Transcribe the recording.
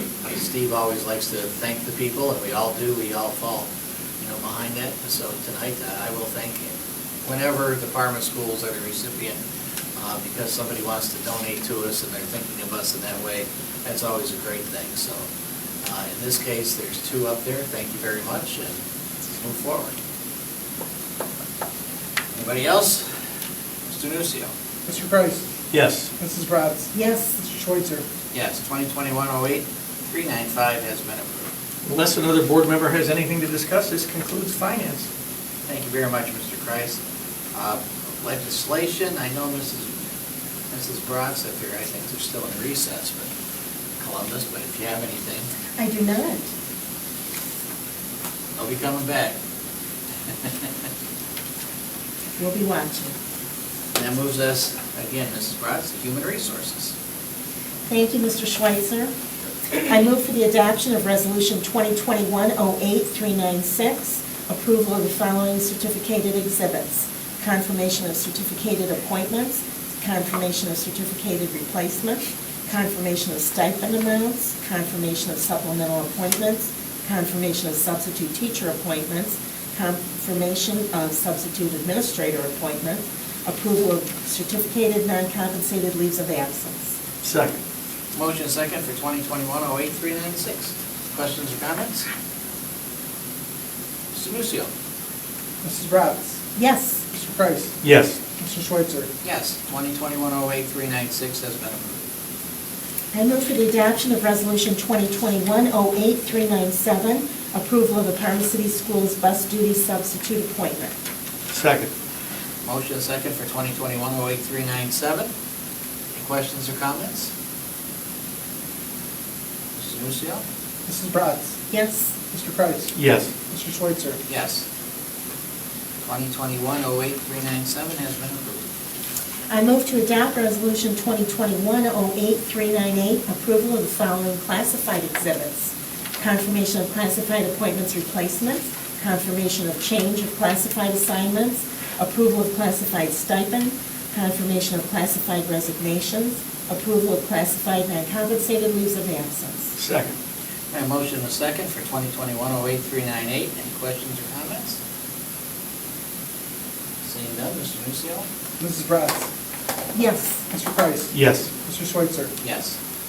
Steve always likes to thank the people, and we all do, we all fall, you know, behind that. So tonight, uh, I will thank him. Whenever department schools are the recipient, uh, because somebody wants to donate to us and they're thinking of us in that way, that's always a great thing. So uh, in this case, there's two up there. Thank you very much, and let's move forward. Anybody else? Mr. Nucio. Mr. Kreis. Yes. Mrs. Bratz. yes, Mr. Schweitzer. Yes, 2021-08, 395 has been approved. Unless another board member has anything to discuss, this concludes finance. Thank you very much, Mr. Kreis. Uh, Legislation, I know Mrs. Mrs. Bratz up here, I think they're still in recess, but Columbus, but if you have anything, I do not. they'll be coming back. We'll be watching. And that moves us, again, Mrs. Bratz, to Human Resources. Thank you, Mr. Schweitzer. I move for the adoption of Resolution 2021-08396, approval of the following certificated exhibits: confirmation of certificated appointments, confirmation of certificated replacement, confirmation of stipend amounts, confirmation of supplemental appointments, confirmation of substitute teacher appointments, confirmation of substitute administrator appointment, approval of certificated non-compensated leaves of absence. Second. Motion second for 2021-08, 396. Questions or comments? Mr. Nucio. Mrs. Bratz. Yes. Mr. Kreis. Yes. Mr. Schweitzer. Yes, 2021-08-396 has been approved. I move for the adoption of Resolution 2021-08397, approval of the Parma City Schools bus duty substitute appointment. Second. Motion second for 2021-08-397. Any questions or comments? Mr. Nucio? Mrs. Bratz. Yes. Mr. Kreis. Yes. Mr. Schweitzer. Yes. 2021-08-397 has been approved. I move to adopt Resolution 2021-08398, approval of the following classified exhibits: confirmation of classified appointments replacements, confirmation of change of classified assignments, approval of classified stipend, confirmation of classified resignations, approval of classified non-compensated leaves of absence. Second. And a motion a second for 2021-08-398. Any questions or comments? Seeing none, Mr. Nucio? Mrs. Bratz. Yes. Mr. Kreis. Yes. Mr. Schweitzer. Yes.